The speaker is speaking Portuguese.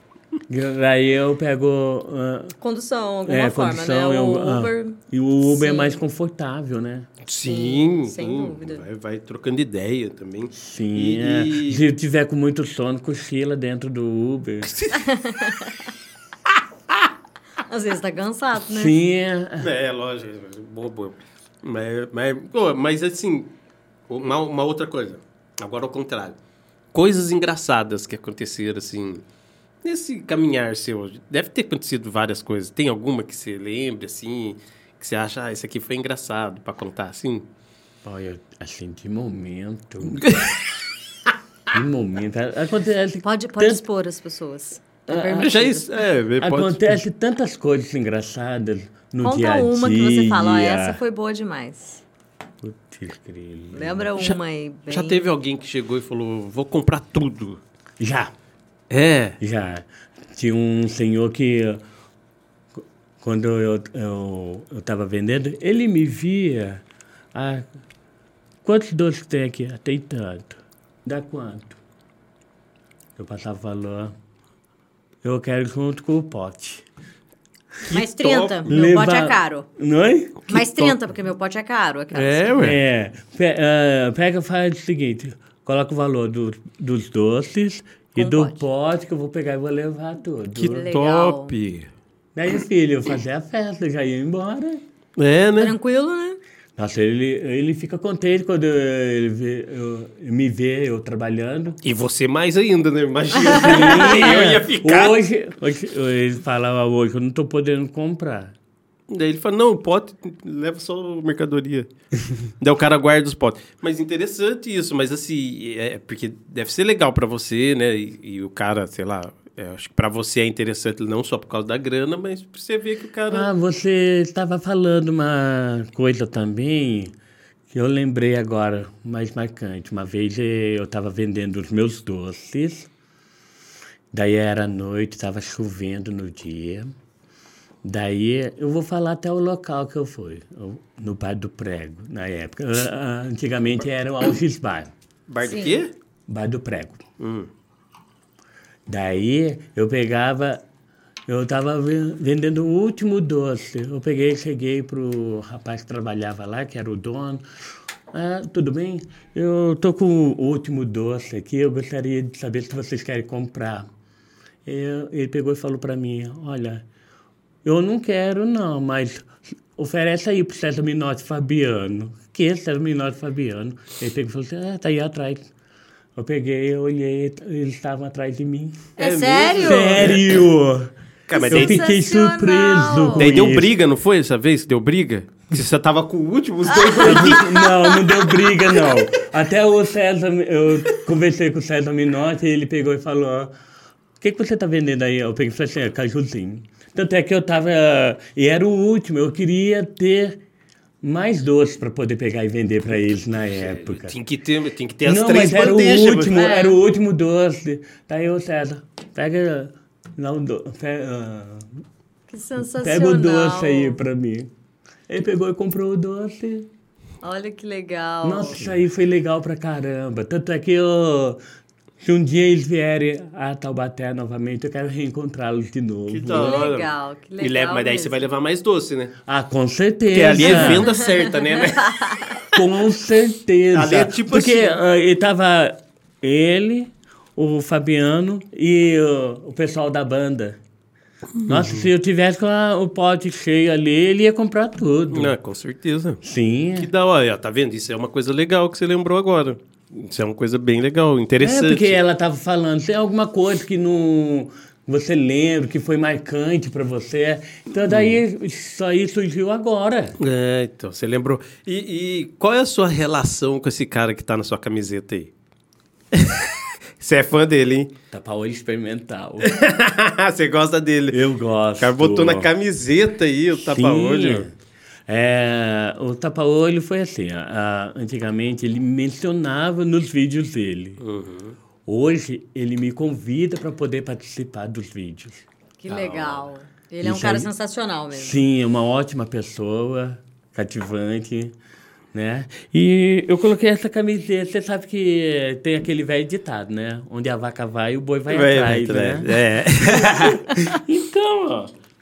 daí eu pego... ah, Condução, alguma é, forma, condição né? é O um- ah, Uber. e o Uber é sim. mais confortável, né? Sim, Sim, sem hum, dúvida. Vai, vai trocando ideia também. Sim, E- é. e- Se tiver com muito sono, cochila dentro do Uber. Às vezes tá cansado, né? Sim, é. É, lógico, bobo. Mas, mas, pô, mas, assim, uma, uma outra coisa. Agora ao contrário. Coisas engraçadas que aconteceram, assim, nesse caminhar seu. Deve ter acontecido várias coisas. Tem alguma que você lembre, assim, que você acha, ah, isso aqui foi engraçado pra contar, assim? Olha, assim, de momento. de momento. Acontece. Pode, pode tanto- expor as pessoas. É Ah, permitido. Já isso, é, pode- acontece tantas coisas engraçadas no Conta dia a dia. uma que você fala, ó, essa foi boa demais. Putz, grilo. Lembra uma aí? Bem... Já teve alguém que chegou e falou, vou comprar tudo. Já. É. Já. Tinha um senhor que, qu- quando eu, eu, eu tava vendendo, ele me via. Ah, quantos doces tem aqui? Ah, Tem tanto. Dá quanto? Eu passava o valor. Eu quero junto com o pote. Mais top. 30, meu pote é Leva- caro. Não é? Mais 30, porque meu pote é caro. aquelas- É, ué. É. Pe- ah, pega e faz o seguinte: coloca o valor do- dos doces e Com do pote. pote. que eu vou pegar e vou levar tudo. Que é Legal. top. Daí, filho, eu fazia a festa, já ia embora. É, né? Tranquilo, né? Nossa, ele, ele fica contente quando ele vê- eu- me vê eu trabalhando. E você mais ainda, né? Imagina. eu É. ia ficar. Hoje, hoje- ele falava hoje, eu não tô podendo comprar. Daí ele fala, não, o pote leva só a mercadoria. Daí o cara guarda os potes. Mas interessante isso, mas assim, é porque deve ser legal pra você, né? E, e o cara, sei lá, é, acho que pra você é interessante não só por causa da grana, mas pra você ver que o cara... Ah, você estava falando uma coisa também que eu lembrei agora, mais marcante. Uma vez eh, eu estava vendendo os meus doces, daí era noite, estava chovendo no dia. Daí eu vou falar até o local que eu fui, eu- no Bar do Prego, na época. Ah, ah, Antigamente era o Alves Bar. Bar de Sim. quê? Bar do Prego. Daí eu pegava, Eu estava vendendo o último doce. Eu peguei, cheguei pro rapaz que trabalhava lá, que era o dono. Ah, tudo bem? Eu tô com o último doce aqui. Eu gostaria de saber se vocês querem comprar. Eu- ele pegou e falou para mim: Olha, eu não quero não, mas oferece aí pro César Minotti Fabiano. Que é César Minotti Fabiano? Ele pegou e falou assim: Ah, tá aí atrás. Eu peguei, eu olhei, eles estavam atrás de mim. É, É sério? Sério? Cara, mas eu daí, fiquei Sensacional. surpreso. Com daí deu um isso. briga, não foi essa vez? Deu briga? Que Você tava com o último, os dois Não, não deu briga, não. Até o César, eu conversei com o César Minotti e ele pegou e falou: O que, que você tá vendendo aí? Eu peguei e falei assim: "É, Cajuzinho. Tanto é que eu tava. E era o último, eu queria ter mais doce para poder pegar e vender para eles na época. Tem que ter, tem que ter as não, três mas era o bandejas. né? mas- último, É. era o último doce. Daí o César, pega. Não, do, pega, ah, Que sensacional. pega o doce aí pra mim. Ele pegou e comprou o doce. Olha que legal. Nossa, isso aí foi legal pra caramba. Tanto é que eu, se um dia eles vierem a Taubaté novamente, eu quero reencontrá-los de novo. Que da hora. legal, que E leva- legal mas daí mesmo. você vai levar mais doce, né? Ah, com certeza. Porque ali é venda certa, né? Com certeza. Ali é tipo Porque assim, ah, ele tava ele, o Fabiano e o- o pessoal da banda. Nossa, Uhum. se eu tivesse com a- o pote cheio ali, ele ia comprar tudo. Não, com certeza. Sim. é. Que da hora, tá vendo? Isso é uma coisa legal que você lembrou agora. Isso é uma coisa bem legal, É, interessante. porque ela tava falando, tem alguma coisa que não você lembra, que foi marcante pra você. Então daí isso aí surgiu agora. É, então, você lembrou. E, e qual é a sua relação com esse cara que tá na sua camiseta aí? você é fã dele, hein? Tá pra hoje experimental. você gosta dele. Eu gosto. O cara botou na camiseta aí o Sim. tapa-olho. É, o tapa-olho foi assim. a- a- antigamente ele mencionava nos vídeos dele. Uhum. Hoje ele me convida para poder participar dos vídeos. Que Ah, legal. Ele é um Isso cara aí. sensacional mesmo. Sim, é uma ótima pessoa, cativante, né? E eu coloquei essa camiseta, você sabe que tem aquele velho ditado, né? Onde a vaca vai, o boi vai, atrás, né? É. Então, ó.